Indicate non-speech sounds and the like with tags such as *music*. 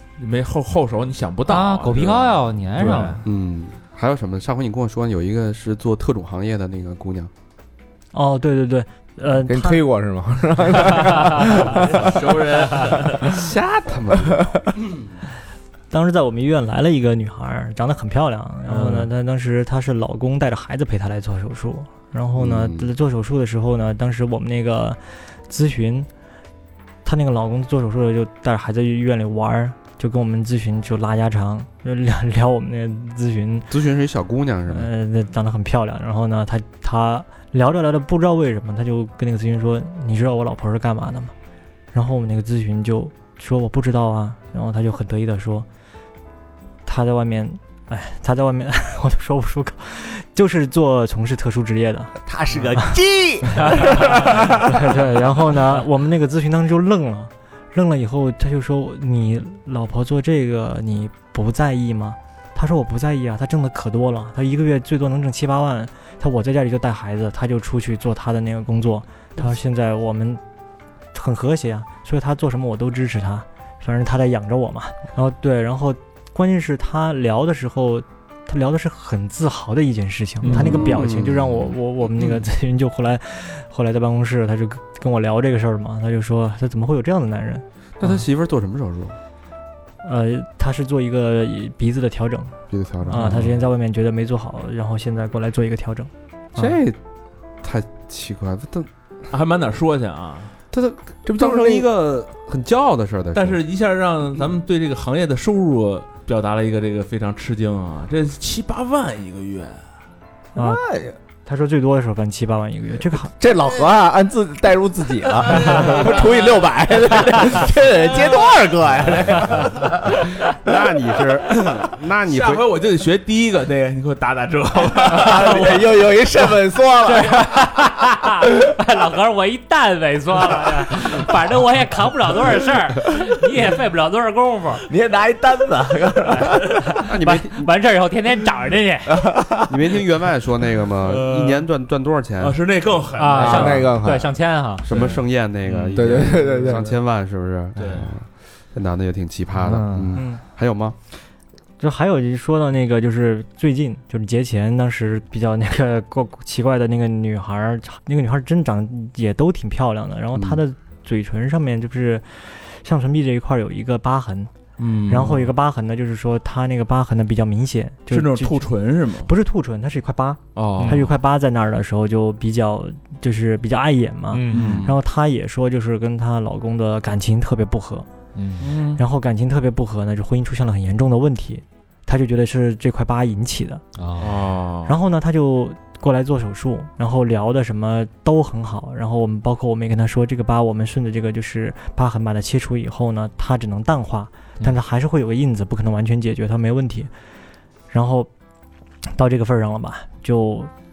没后后手，你想不到啊！狗皮膏呀，药粘上了，嗯，还有什么？上回你跟我说有一个是做特种行业的那个姑娘，哦，对对对，呃，给你他推过是吗？熟人，瞎他妈当时在我们医院来了一个女孩儿，长得很漂亮。然后呢，她当时她是老公带着孩子陪她来做手术。然后呢，嗯做手术的时候呢，当时我们那个咨询，她那个老公做手术的就带着孩子去医院里玩儿，就跟我们咨询就拉家常，就聊 *laughs* 聊我们那个咨询，咨询是一小姑娘是吧？呃，那长得很漂亮。然后呢，她她聊着聊着，不知道为什么，她就跟那个咨询说：“你知道我老婆是干嘛的吗？”然后我们那个咨询就说：“我不知道啊。”然后她就很得意的说：“她在外面，哎，她在外面， *laughs* 我都说不出口，就是做从事特殊职业的。他是个鸡，对” *laughs* 对。然后呢，我们那个咨询当时就愣了，愣了以后，她就说：“你老婆做这个，你不在意吗？”她说：“我不在意啊，她挣的可多了，她一个月最多能挣七八万。她我在家里就带孩子，她就出去做她的那个工作。她说现在我们很和谐啊，所以她做什么我都支持她，反正她在养着我嘛。然后对，然后关键是她聊的时候。”她聊的是很自豪的一件事情，她那个表情就让我我我们那嗯个咨询就后来，后来在办公室，她就跟跟我聊这个事儿嘛，她就说她怎么会有这样的男人？那他媳妇儿做什么手术？呃，她是做一个鼻子的调整，鼻子调整啊，他之前在外面觉得没做好，然后现在过来做一个调整。这太奇怪了，他还满哪说去啊？他他这不当就是成那一个很骄傲的事儿的。但是一下让咱们对这个行业的收入表达了一个这个非常吃惊啊！这七八万一个月，啊哎呀他说最多的时候反正七八万一个 *laughs* 月，这个好这老何啊，按自代入自己了，除以六百，这得接多少个呀？那你是，那下回我就得学第一个那个，你给我打打折。这又 *laughs* 有一身份缩了， *laughs* 老哥，我一旦萎缩了，反正我也扛不了多少事儿，你也费不了多少功夫。 *laughs* 你也拿一单子，那你没 *laughs* 完完事儿以后，天天找人家去你没听员外说那个吗？呃一年赚赚多少钱啊，？是那更狠啊，上那个对上千啊哈，什么盛宴那个？嗯一对对年对对对上千万是不是？对哎呀，这男的也挺奇葩的。嗯嗯，嗯，还有 *laughs* 吗？就还有就是说到那个就是最近就是节前当时比较那个 *laughs* 过奇怪的那个女孩儿，那个女孩儿真长也都挺漂亮的，然后嗯她的嘴唇上面就是上唇壁这一块儿有一个疤痕，嗯然后有一个疤痕呢，就是说她那个疤痕呢比较明显，就是那种就兔唇是吗？不是兔唇，它是一块疤，哦它有一块疤在那儿的时候就比较就是比较碍眼嘛，嗯然后她也说，就是跟她老公的感情特别不和，嗯， *laughs* 嗯然后感情特别不和呢，就婚姻出现了很严重的问题，她就觉得是这块疤引起的。哦，哦，然后呢，她就过来做手术，然后聊的什么都很好。然后我们包括我们也跟她说，这个疤我们顺着这个就是疤痕把它切除以后呢，它只能淡化，但它还是会有个印子，不可能完全解决，它没问题。然后到这个份儿上了吧，就